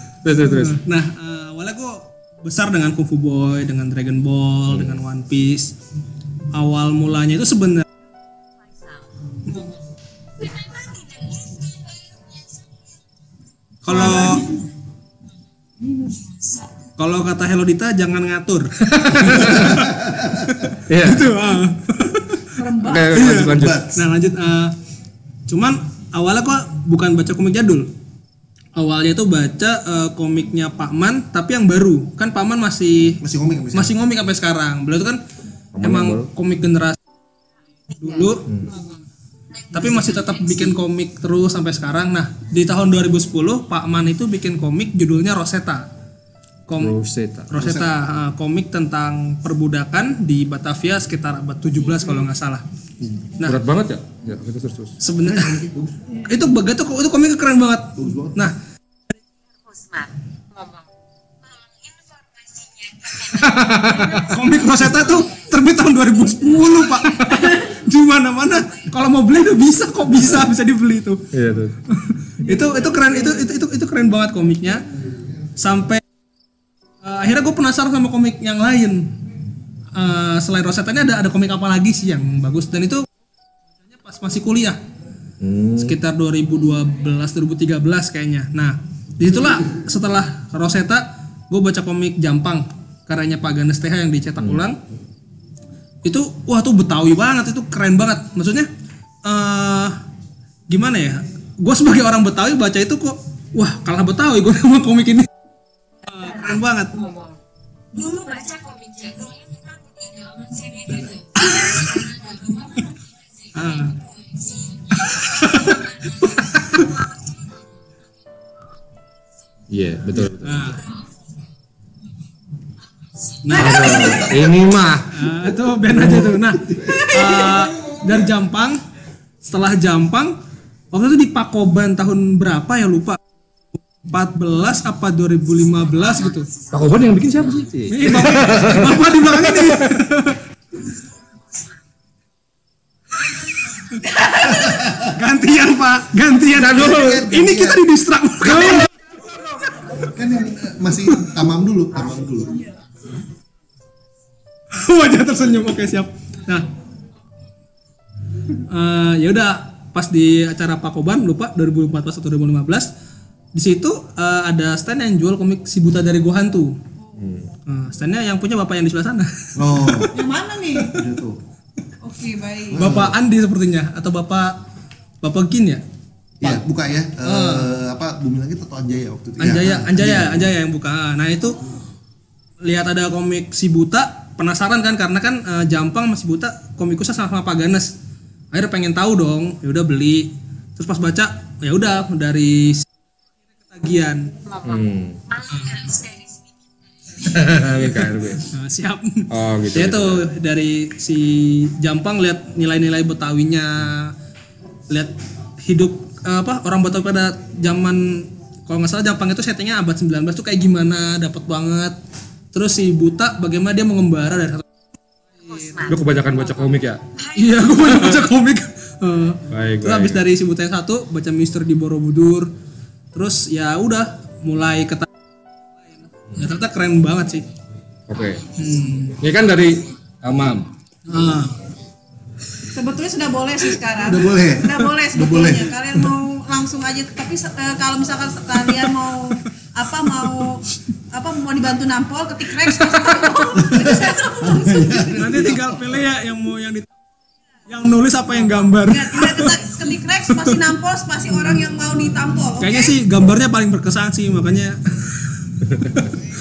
Terus terus terus. Nah, eh, awalnya gue besar dengan Kung Fu Boy, dengan Dragon Ball, dengan One Piece. Awal mulanya itu sebenarnya kalau kalau kata Helodita jangan ngatur. Iya. Itu, ah. Merem Oke, lanjut lanjut. Nah lanjut, eh, cuman awalnya gua bukan baca komik jadul. Awalnya itu baca eh, komiknya Pak Man, tapi yang baru. Kan Pak Man masih Masih ngomong masih. masih ngomik sampai sekarang. Beliau itu kan emang komik generasi dulu. Hmm. Tapi masih tetap bikin komik terus sampai sekarang. Nah, di tahun 2010 Pak Man itu bikin komik judulnya Rosetta. Kom- Rosetta. Rosetta, eh, komik tentang perbudakan di Batavia sekitar abad 17 kalau nggak salah. Nah, Berat banget ya? Ya, terus terus. terus. sebenarnya itu bagus tuh itu komiknya keren banget. Nah, Usman ngomong tolong informasinya ke komik Rosetta tuh terbit tahun 2010 pak. Di mana mana kalau mau beli udah bisa kok bisa bisa dibeli tuh. Iya terus. itu itu keren itu itu itu, itu keren banget komiknya sampai eh, akhirnya gue penasaran sama komik yang lain Eh, selain Rosetta ini ada ada komik apa lagi sih yang bagus dan itu bacanya pas masih kuliah sekitar 2012 2013 kayaknya nah disitulah setelah Rosetta gue baca komik Jampang karyanya Pak Ganes TH yang dicetak ulang itu wah tuh betawi banget itu keren banget maksudnya eh gimana ya gue sebagai orang betawi baca itu kok wah kalah betawi gue sama komik ini Eh, keren banget dulu baca komik jago ini kan tidak sini gitu Ah. Iya, betul betul. nah, Nah, Aduh, ini mah eh, itu band aja tuh nah eh, dari Jampang setelah Jampang waktu itu di Pakoban tahun berapa ya lupa 14 apa 2015 gitu Pak Koban yang bikin siapa sih? Ih, bapak, bapak di belakang ini gantian pak gantian ini kita di distrak Kan yang eh, masih Tamam dulu, Tamam dulu. wajah tersenyum oke siap nah eh ya udah pas di acara Pakoban lupa 2014 atau 2015 di situ eh, ada stand yang jual komik si buta dari Go Hantu Eh, standnya yang punya bapak yang di sebelah sana Oh, Yang mana nih? udah tuh. Oke, baik. bapak Andi sepertinya atau bapak bapak Gin ya Iya, buka ya. Eh, apa Bumi Langit atau Anjaya waktu itu? Anjaya, Ya, Anjaya, Anjaya yang buka. Nah itu lihat ada komik si buta, penasaran kan karena kan eh, Jampang masih buta, komikusnya sama, sama Pak Ganes. Akhirnya pengen tahu dong, ya udah beli. Terus pas baca, ya udah dari s- ketagihan Hmm. paling harus dari sini KRB. Nah, siap Iya kan, Oh gitu. ya gitu. tuh dari si Jampang lihat nilai-nilai Betawinya lihat hidup eh, apa orang Betawi pada zaman kalau nggak salah Jampang itu settingnya abad 19 tuh kayak gimana dapat banget terus si Buta bagaimana dia mengembara dari satu Lu kebanyakan baca komik ya? iya gue banyak baca komik Eh, Baik, terus baik. habis dari si Buta yang satu baca Mister di Borobudur terus ya udah mulai keta ya ternyata keren banget sih Oke. Hmm. Ini kan dari Amam. Ah. Sebetulnya sudah boleh sih sekarang. Udah boleh? Sudah boleh Udah sebetulnya. boleh. Kalian mau langsung aja tapi se- eh, kalau misalkan se- kalian mau apa mau apa mau dibantu nampol ketik Rex terus nampol. Itu saya tahu langsung. nanti tinggal pilih ya yang mau yang di yang nulis apa yang gambar Ingat, ingat, ketik- ketik Rex pasti nampol pasti orang yang mau ditampol. oke? kayaknya sih gambarnya paling berkesan sih makanya